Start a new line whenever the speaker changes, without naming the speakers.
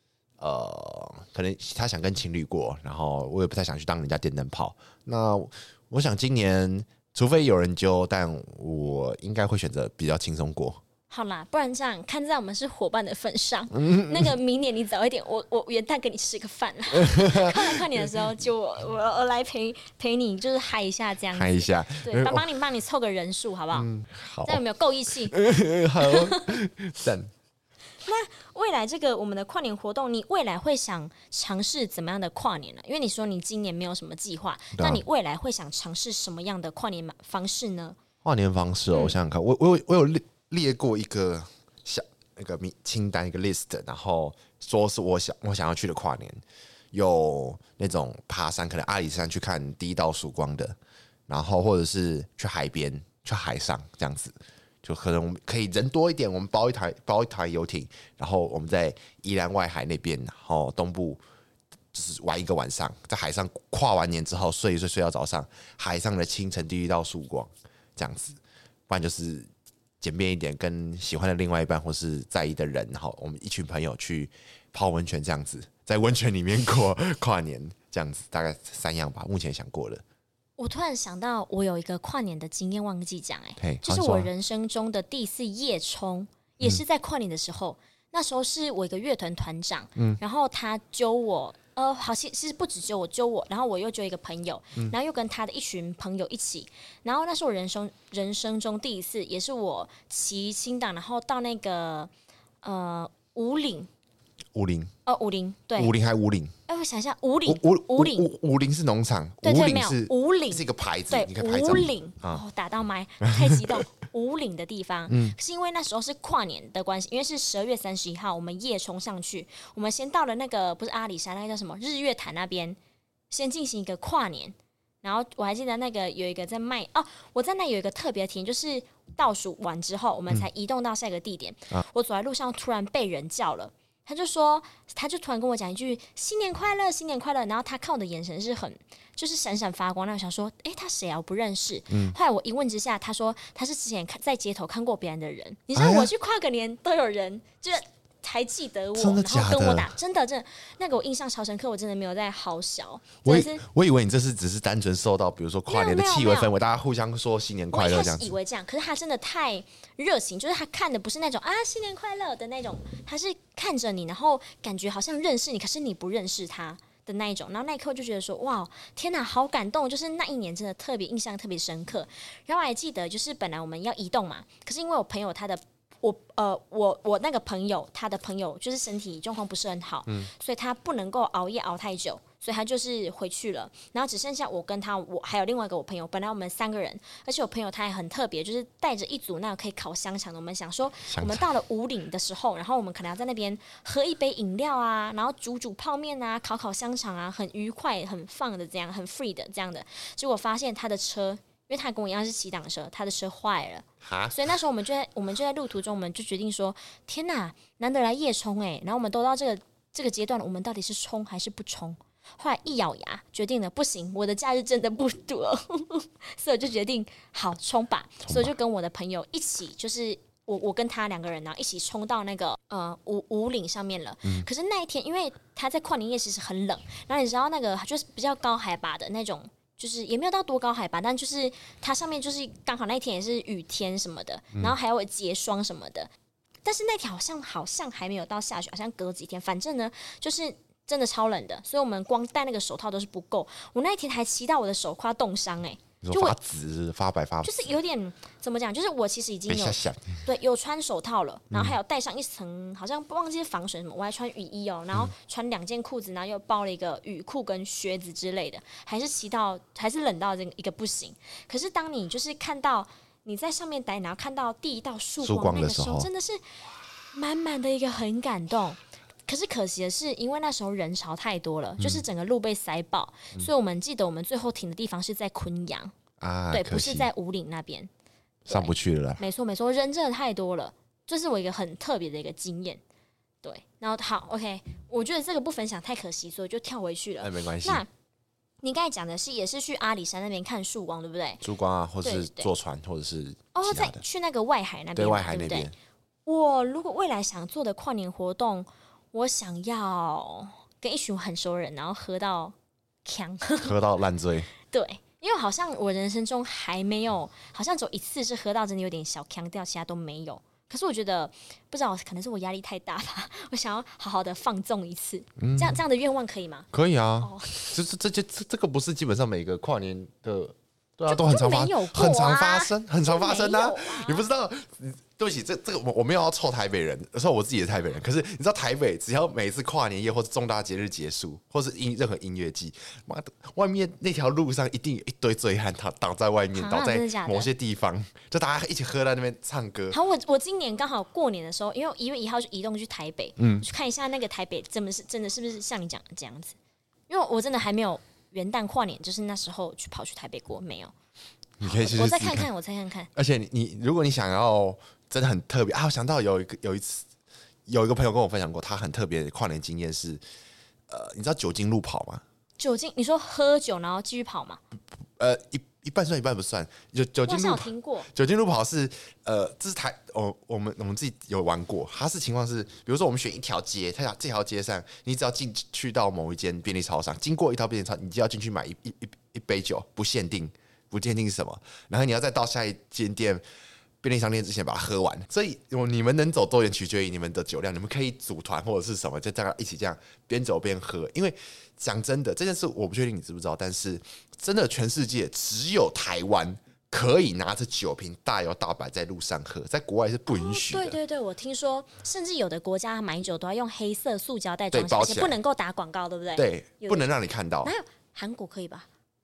呃，可能他想跟情侣过，然后我也不太想去当人家电灯泡。那我想今年，除非有人揪，但我应该会选择比较轻松过。
好啦，不然这样看在我们是伙伴的份 上，
嗯
那个明年你早一点，我我元旦给你吃个 饭啦。看来看你的时候，就我我我来陪陪你，就是嗨一下这样
看一
子。
下，
对，帮帮你帮你凑个人数好不好？
好
这样有没有够义气？
哎好，赞。
未来这个我们的跨年活动，你未来会想尝试怎么样的跨年呢？因为你说你今年没有什么计划，
对啊
那你未来会想尝试什么样的跨年方式呢？
跨年方式哦，我想想看，我我有我有列列过一个小那个名清单一个 list，然后说是我想我想要去的跨年，有那种爬山，可能阿里山去看第一道曙光的，然后或者是去海边、去海上这样子，就可能我们可以人多一点，我们包一台包一台游艇，然后我们在宜兰外海那边，然后东部。就是玩一个晚上，在海上跨完年之后睡一睡，睡到早上，海上的清晨第一道曙光，这样子，不然就是简便一点，跟喜欢的另外一半或是在意的人，然后我们一群朋友去泡温泉，这样子，在温泉里面过 跨年，这样子，大概三样吧，目前想过的。
我突然想到，我有一个跨年的经验忘记讲、欸，哎，
嘿，
就是
好
我
你说啊
人生中的第一次夜冲，也
嗯
是在跨年的时候，那时候是我一个乐团团长，
嗯
然后他揪我，呃，好像其实不止揪我，揪我，然后我又揪一个朋友，
嗯
然后又跟他的一群朋友一起，然后那是我人生人生中第一次，也是我骑新党，然后到那个呃五岭，
五林，
呃五岭，对，
五林还五林，
哎，我想一下，五岭
五，五
五岭，
五五林是农场，
对
五
对，
林
没有
是
五岭
是一个牌子
对，
你可以拍照
五。岭
啊嗯
哦，打到麦，太激 动。五岭的地方，是因为那时候是跨年的关系，因为是十二月三十一号，我们夜冲上去，我们先到了那个不是阿里山，那个叫什么日月潭那边，先进行一个跨年。然后我还记得那个有一个在卖哦，我在那有一个特别停，就是倒数完之后，我们
嗯
才移动到下一个地点。我走在路上，突然被人叫了。他就说，他就突然跟我讲一句“新年快乐，新年快乐”，然后他看我的眼神是很就是闪闪发光。那我想说，诶，他谁啊？我不认识。
嗯
后来我一问之下，他说他是之前看在街头看过别人的人。你知道
哎呀
我去跨个年都有人就是还记得我，
真的
然
假
后跟我
的
打，真的真的那个我印象超深刻，我真的没有在好小，
我
真的
以
是。
我以为你这是只是单纯受到，比如说跨年的
没有
气
没
氛
有
氛围，大家互相说新年
我
快
一
乐
开
这样
始
子
以。为这样，可是他真的太热情，就是他看的不是那种啊新年快乐的那种，他是看着你，然后感觉好像认识你，可是你不认识他的那一种。然后那一刻我就觉得说，哇，天哪，好感动！就是那一年真的特别印象特别深刻。然后我还记得，就是本来我们要移动嘛，可是因为我朋友他的。我呃，我我那个朋友，他的朋友就是身体状况不是很好，所以他不能够熬夜熬太久，所以他就是回去了。然后只剩下我跟他，我还有另外一个我朋友，本来我们三个人，而且我朋友他还很特别，就是带着一组那个可以烤香肠的。我们想说，我们到了五岭的时候，然后我们可能要在那边喝一杯饮料啊，然后煮煮泡面啊，烤烤香肠啊，很愉快、很放的这样，很 free 的这样的。结果发现他的车。因为他跟我一样是骑挡车，他的车坏了，
哈，
所以那时候我们就在我们就在路途中，我们就决定说：天哪，难得来夜冲哎、然后我们都到这个这个阶段了，我们到底是冲还是不冲？后来一咬牙，决定了不行，我的假日真的不多，所以我就决定好冲吧。
冲
所以我
吧
就跟我的朋友一起，就是我我跟他两个人呢、一起冲到那个呃五五岭上面了。可是那一天，因为他在跨年夜其实很冷，然后你知道那个就是比较高海拔的那种。就是也没有到多高海拔，但就是它上面就是刚好那一天也是雨天什么的，然后还有结霜什么的，但是那天好像好像还没有到下雪，好像隔几天，反正呢就是真的超冷的，所以我们光戴那个手套都是不够。我那一天还骑到我的手快要冻伤哎、
你
就我
说发紫发白发，哎
就是有点怎么讲，就是我其实已经
别
有
瞎想，
对有穿手套了，
嗯
然后还有戴上一层好像忘记是防水什么，我还穿雨衣
嗯
哦，然后穿两件裤子，然后又包了一个雨裤跟靴子之类的，还是骑到还是冷到这个一个不行。可是当你就是看到你在上面待，然后看到第一道曙
曙
光
光
那
的
个时
时
候，
候
真的是满满的一个很感动。可是可惜的是，因为那时候人潮太多
嗯
了，就是整个路被塞爆，所以我们记得我们最后停的地方是在昆阳，
啊，
对，
可
不是
惜
在五岭那边。
上不去了啦。
没错没错，人真的太多了，这是我一个很特别的一个经验。对，然后好，OK，我觉得这个不分享太可惜，所以就跳回去
那
了。
哎没关系，
那你刚才讲的是也是去阿里山那边看曙光，对不对？
珠光啊，或
对
是
对
坐船，或者是
哦，
其他
在
的
去那个外海那边嘛，
对外海
对不
那
对
边。
我如果未来想做的跨年活动，我想要跟一群很熟人，然后喝到强，
喝到烂醉，
对。因为好像我人生中还没有，好像只有一次是喝到真的有点小腔调，其他都没有。可是我觉得不知道，可能是我压力太大吧。我想要好好的放纵一次，这样这样的愿望可以吗？
可以啊
哦。
这这这这这这个不是基本上每个跨年的，对啊，
就
都很常
就
发
没有，过啊
很常发生，很常发生
就没
啊
有啊。
你不知道，你对不起，这这个我我没有要臭台北人，虽然我自己也是台北人，可是你知道台北只要每次跨年夜或是重大节日结束，或是音任何音乐季，妈的，外面那条路上一定有一堆醉汉躺挡在外面
啊，
倒在
真的假的
某些地方，就大家一起喝在那边唱歌。
好，我我今年刚好过年的时候，因为我一月一号就移动去台北，嗯，去看一下那个台北真的是真的是不是像你讲的这样子？因为我真的还没有元旦跨年，就是那时候去跑去台北过没有？
你可以去
我
试
再
试
看看，我再看看。
而且你你，如果你想要真的很特别啊，我想到有一个有一次有一个朋友跟我分享过，他很特别的跨年经验是，呃，你知道酒精路跑吗？
酒精，你说喝酒然后继续跑嘛？
呃，一一半算一半不算，酒酒
我好
精
像
呃路
有
跑。
听过，
酒精路跑是，呃，这是台，哦、我们我们自己有玩过。它是情况是，比如说我们选一条街，它这条街上，你只要进去到某一间便利超商，经过一条便利超，你就要进去买一一一一杯酒，不限定，不限定是什么。然后你要再到下一间店便利商店之前把它喝完。所以我你们能走多远取决于你们的酒量，你们可以组团或者是什么，就大家一起这样边走边喝。因为讲真的，这件事我不确定你知不知道，但是真的全世界只有台湾。可以拿着酒瓶大摇大摆在路上喝，在国外是不允许的。
哦对对对，我听说，甚至有的国家买酒都要用黑色塑胶袋装
对
起来，
包
而且
起来
不能够打广告，对不对？，
对，
有哎
不能让你看到
哪，有韩国可以吧？